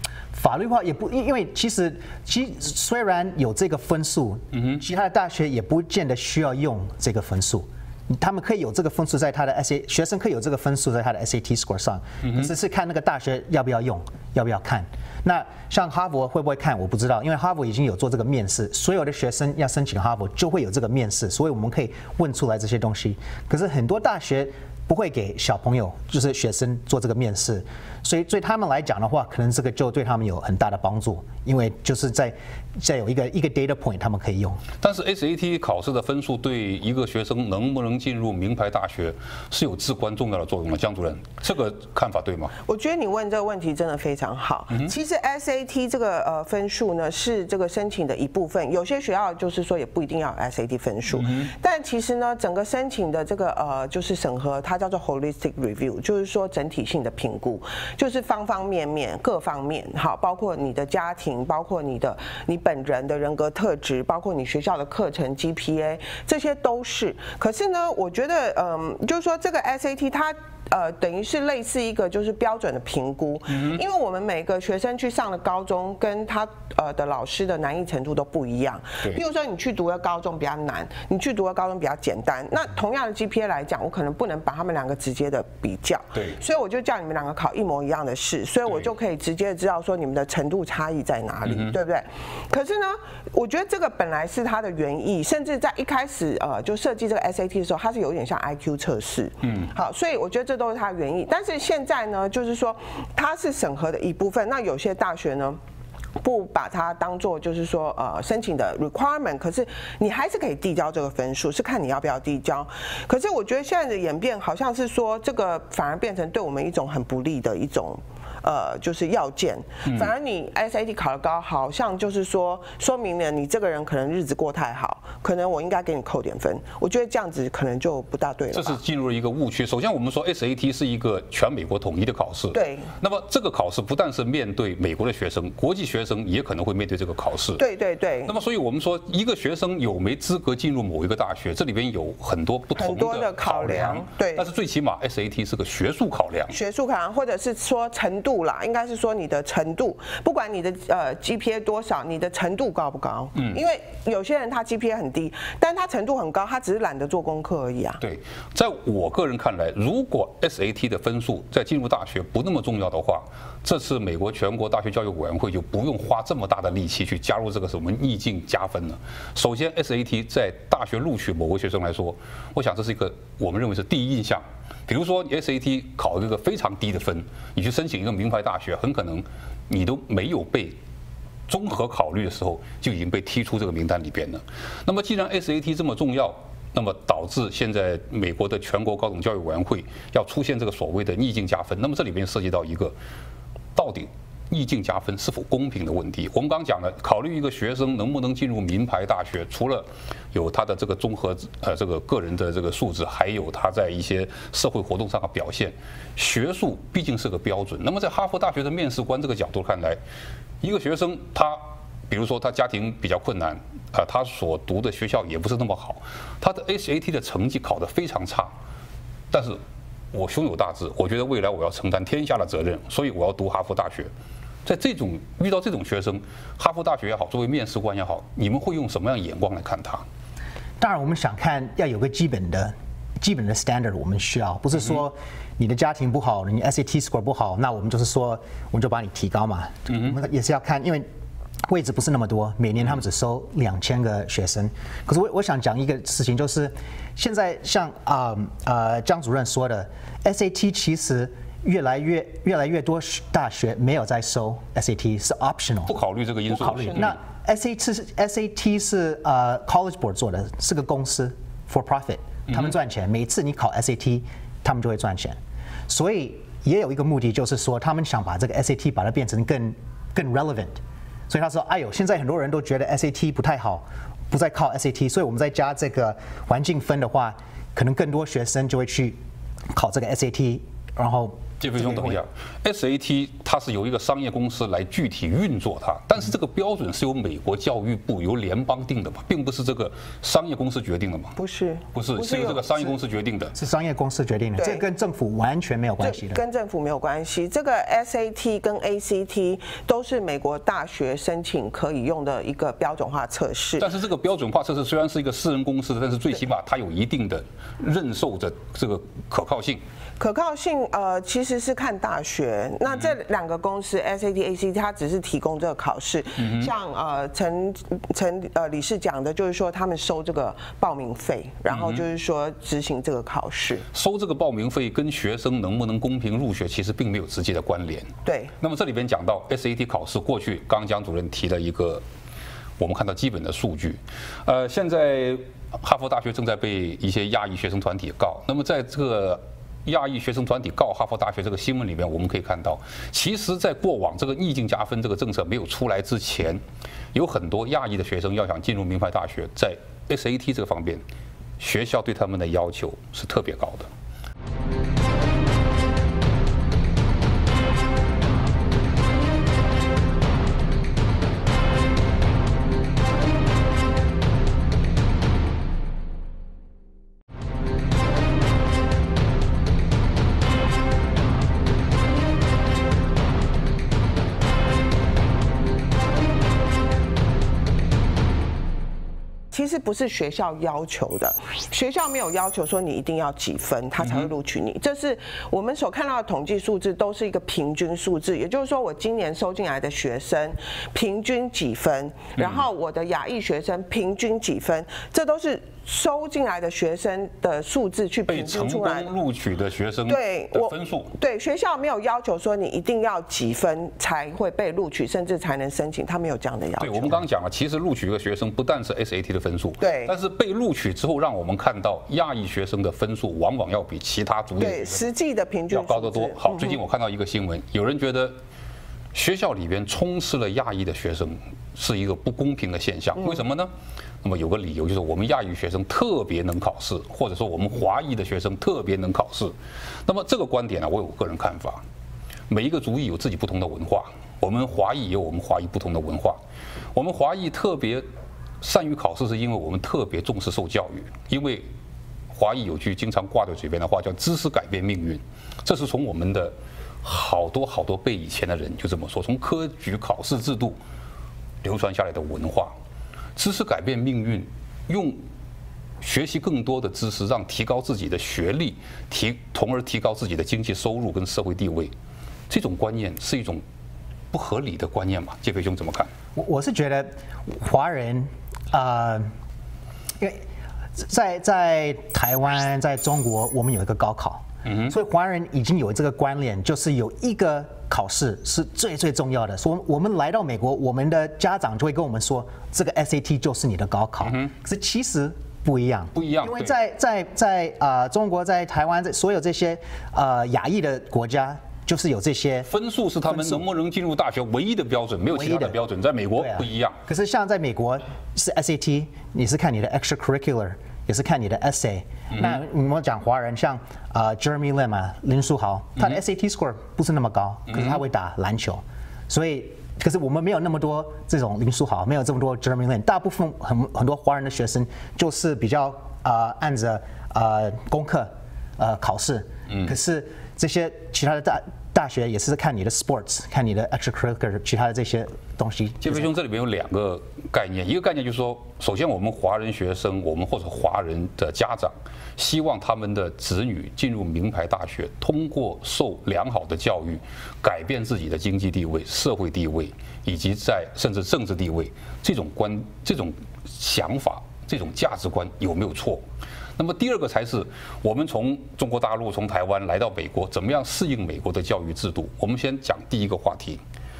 法律化也不因因为其实其虽然有这个分数，嗯哼，其他的大学也不见得需要用这个分数。他们可以有这个分数在他的 S A 学生可以有这个分数在他的 S A T score 上，可是是看那个大学要不要用，要不要看。那像哈佛会不会看我不知道，因为哈佛已经有做这个面试，所有的学生要申请哈佛就会有这个面试，所以我们可以问出来这些东西。可是很多大学不会给小朋友，就是学生做这个面试，所以对他们来讲的话，可能这个就对他们有很大的帮助，因为就是在在有一个一个 data point 他们可以用。但是 SAT 考试的分数对一个学生能不能进入名牌大学是有至关重要的作用的，江主任，这个看法对吗？我觉得你问这个问题真的非常好。嗯其实 SAT 这个呃分数呢是这个申请的一部分，有些学校就是说也不一定要 SAT 分数，嗯但其实呢整个申请的这个呃就是审核，它叫做 holistic review，就是说整体性的评估，就是方方面面各方面，好，包括你的家庭，包括你的你本人的人格特质，包括你学校的课程 GPA，这些都是。可是呢，我觉得嗯，就是说这个 SAT 它。呃，等于是类似一个就是标准的评估，因为我们每个学生去上了高中，跟他呃的老师的难易程度都不一样。对譬如说你去读的高中比较难，你去读的高中比较简单，那同样的 GPA 来讲，我可能不能把他们两个直接的比较。对所以我就叫你们两个考一模一样的试，所以我就可以直接知道说你们的程度差异在哪里，对不对？可是呢，我觉得这个本来是它的原意，甚至在一开始呃就设计这个 SAT 的时候，它是有点像 IQ 测试。嗯，好，所以我觉得这都是他原意。但是现在呢，就是说他是审核的一部分，那有些大学呢。不把它当做就是说呃申请的 requirement，可是你还是可以递交这个分数，是看你要不要递交。可是我觉得现在的演变好像是说这个反而变成对我们一种很不利的一种。呃，就是要件，反而你 SAT 考得高，好像就是说，说明了你这个人可能日子过太好，可能我应该给你扣点分。我觉得这样子可能就不大对了。这是进入了一个误区。首先，我们说 SAT 是一个全美国统一的考试。对那么这个考试不但是面对美国的学生，国际学生也可能会面对这个考试。。对对对那，么，所以我们说，一个学生有没资格进入某一个大学，这里边有很多不同的考量。对但是最起码 SAT 是个学术考量。学术考量，或者是说程度啦，应该是说你的程度，不管你的呃 GPA 多少，你的程度高不高？嗯，因为有些人他 GPA 很低，但他程度很高，他只是懒得做功课而已啊。对，在我个人看来，如果 SAT 的分数在进入大学不那么重要的话，这次美国全国大学教育委员会就不用花这么大的力气去加入这个什么逆境加分了。首先，SAT 在大学录取某个学生来说，我想这是一个我们认为是第一印象。比如说，SAT 考一个非常低的分，你去申请一个名牌大学，很可能你都没有被综合考虑的时候就已经被踢出这个名单里边了。那么既然 SAT 这么重要，那么导致现在美国的全国高等教育委员会要出现这个所谓的逆境加分，那么这里边涉及到一个到底。逆境加分是否公平的问题？我们刚讲了，考虑一个学生能不能进入名牌大学，除了有他的这个综合呃这个个人的这个素质，还有他在一些社会活动上的表现。学术毕竟是个标准。那么在哈佛大学的面试官这个角度看来，一个学生他比如说他家庭比较困难，啊，他所读的学校也不是那么好，他的 SAT 的成绩考得非常差，但是我胸有大志，我觉得未来我要承担天下的责任，所以我要读哈佛大学。在这种遇到这种学生，哈佛大学也好，作为面试官也好，你们会用什么样的眼光来看他？当然，我们想看要有个基本的基本的 standard 我们需要，不是说你的家庭不好，你 SAT score 不好，那我们就是说我们就把你提高嘛。我们也是要看，因为位置不是那么多，每年他们只收两千个学生。可是我我想讲一个事情，就是现在像啊呃张主任说的，SAT 其实越来越越来越多大学没有在收 SAT，是 optional，不考虑这个因素。不考虑。那 SAT 是 SAT 是呃 College Board 做的，是个公司 for profit，他们赚钱。每次你考 SAT，他们就会赚钱。所以也有一个目的，就是说他们想把这个 SAT 把它变成更更 relevant。所以他说：“哎呦，现在很多人都觉得 SAT 不太好，不再靠 SAT，所以我们再加这个环境分的话，可能更多学生就会去考这个 SAT，然后。”杰飞兄，等一下，SAT 它是由一个商业公司来具体运作它，但是这个标准是由美国教育部由联邦定的嘛，并不是这个商业公司决定的嘛？不是，不是，是由这个商业公司决定的，是商业公司决定的，这跟政府完全没有关系的，跟政府没有关系。这个 SAT 跟 ACT 都是美国大学申请可以用的一个标准化测试。但是这个标准化测试虽然是一个私人公司的，但是最起码它有一定的认受的这个可靠性。可靠性，呃，其实是看大学。那这两个公司 SAT、ACT，它只是提供这个考试。像呃陈陈呃理事讲的，就是说他们收这个报名费，然后就是说执行这个考试。收这个报名费跟学生能不能公平入学，其实并没有直接的关联。对。那么这里边讲到 SAT 考试，过去刚江主任提了一个，我们看到基本的数据。呃，现在哈佛大学正在被一些亚裔学生团体告。那么在这个亚裔学生团体告哈佛大学这个新闻里面，我们可以看到，其实，在过往这个逆境加分这个政策没有出来之前，有很多亚裔的学生要想进入名牌大学，在 SAT 这个方面，学校对他们的要求是特别高的。实不是学校要求的，学校没有要求说你一定要几分，他才会录取你。这是我们所看到的统计数字，都是一个平均数字。也就是说，我今年收进来的学生平均几分，然后我的亚裔学生平均几分，这都是。收进来的学生的数字去平均出来，录取的学生对我分数。对学校没有要求说你一定要几分才会被录取，甚至才能申请，他没有这样的要求。对我们刚刚讲了，其实录取一个学生不但是 SAT 的分数，对，但是被录取之后，让我们看到亚裔学生的分数往往要比其他族裔对实际的平均要高得多。好，最近我看到一个新闻，有人觉得学校里边充斥了亚裔的学生是一个不公平的现象，为什么呢？那么有个理由就是我们亚裔学生特别能考试，或者说我们华裔的学生特别能考试。那么这个观点呢，我有个人看法。每一个族裔有自己不同的文化，我们华裔也有我们华裔不同的文化。我们华裔特别善于考试，是因为我们特别重视受教育。因为华裔有句经常挂在嘴边的话，叫“知识改变命运”。这是从我们的好多好多辈以前的人就这么说，从科举考试制度流传下来的文化。知识改变命运，用学习更多的知识，让提高自己的学历，提从而提高自己的经济收入跟社会地位，这种观念是一种不合理的观念嘛？杰飞兄怎么看？我我是觉得华人啊，因为在在台湾，在中国，我们有一个高考，嗯所以华人已经有这个关联，就是有一个。考试是最最重要的。说我们来到美国，我们的家长就会跟我们说，这个 SAT 就是你的高考。可是其实不一样，不一样。因为在在在啊，中国在台湾在所有这些呃亚裔的国家，就是有这些分数是他们能不能进入大学唯一的标准，没有其他的标准。在美国不一样。可是像在美国是 SAT，你是看你的 extracurricular。也是看你的 essay。那我们讲华人，像啊 Jeremy Lim 啊林书豪，他的 SAT score 不是那么高，可是他会打篮球。所以，可是我们没有那么多这种林书豪，没有这么多 Jeremy Lin，。大部分很很多华人的学生就是比较啊按着啊功课呃考试。可是这些其他的大大学也是看你的 sports，看你的 extracurricular 其他的这些东西。杰飞兄，这里面有两个概念，一个概念就是说，首先我们华人学生，我们或者华人的家长，希望他们的子女进入名牌大学，通过受良好的教育，改变自己的经济地位、社会地位，以及在甚至政治地位，这种观、这种想法、这种价值观有没有错？那么第二个才是我们从中国大陆、从台湾来到美国，怎么样适应美国的教育制度？我们先讲第一个话题。